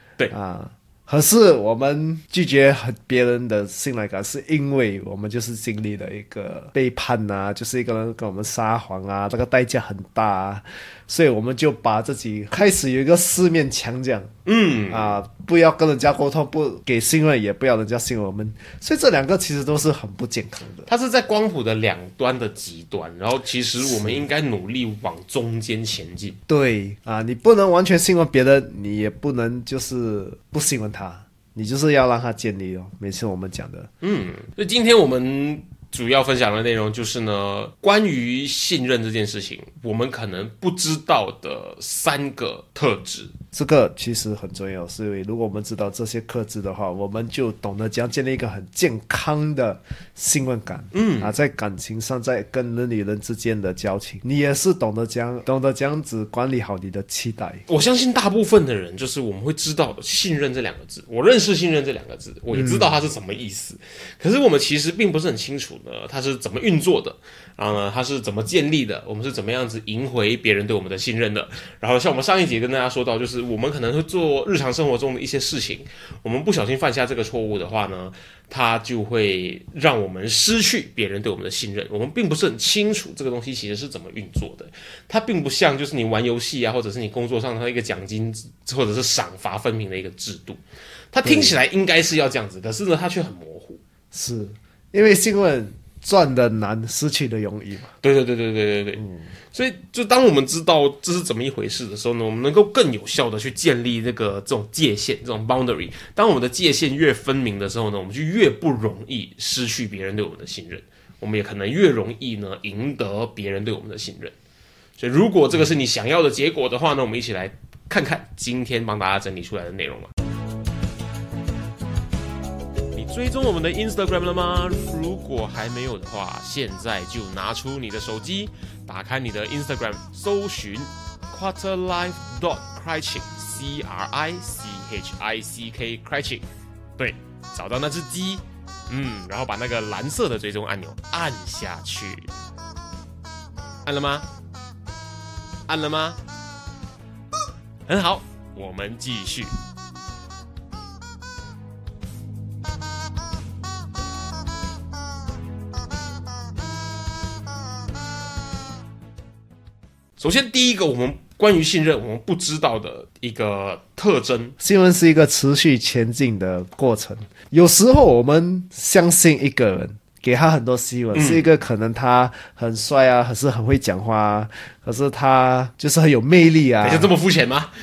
对啊。可是我们拒绝别人的信赖感，是因为我们就是经历了一个背叛呐，就是一个人跟我们撒谎啊，这个代价很大，啊，所以我们就把自己开始有一个四面墙这样，嗯啊，不要跟人家沟通，不给信任，也不要人家信任我们，所以这两个其实都是很不健康的。它是在光谱的两端的极端，然后其实我们应该努力往中间前进。对啊，你不能完全信任别人，你也不能就是不信任。他，你就是要让他建立哦。每次我们讲的，嗯，所以今天我们主要分享的内容就是呢，关于信任这件事情，我们可能不知道的三个特质。这个其实很重要，是因为如果我们知道这些特质的话，我们就懂得怎样建立一个很健康的信任感。嗯啊，在感情上，在跟人与人之间的交情，你也是懂得将懂得这样子管理好你的期待。我相信大部分的人，就是我们会知道信任这两个字。我认识信任这两个字，我也知道它是什么意思。可是我们其实并不是很清楚呃，它是怎么运作的。然后呢，它是怎么建立的？我们是怎么样子赢回别人对我们的信任的？然后像我们上一节跟大家说到，就是我们可能会做日常生活中的一些事情，我们不小心犯下这个错误的话呢，它就会让我们失去别人对我们的信任。我们并不是很清楚这个东西其实是怎么运作的。它并不像就是你玩游戏啊，或者是你工作上它一个奖金或者是赏罚分明的一个制度。它听起来应该是要这样子，可是呢，它却很模糊。是因为新闻。赚的难，失去的容易嘛。对对对对对对对，嗯所以就当我们知道这是怎么一回事的时候呢，我们能够更有效的去建立这个这种界限，这种 boundary。当我们的界限越分明的时候呢，我们就越不容易失去别人对我们的信任，我们也可能越容易呢赢得别人对我们的信任。所以，如果这个是你想要的结果的话呢，我们一起来看看今天帮大家整理出来的内容吧。追踪我们的 Instagram 了吗？如果还没有的话，现在就拿出你的手机，打开你的 Instagram，搜寻 quarterlife dot crunching c r i c h i c k crunching，对，找到那只鸡，嗯，然后把那个蓝色的追踪按钮按下去，按了吗？按了吗？很好，我们继续。首先，第一个，我们关于信任，我们不知道的一个特征，新闻是一个持续前进的过程。有时候我们相信一个人，给他很多新闻，是一个可能他很帅啊，可是很会讲话啊，可是他就是很有魅力啊。就这么肤浅吗？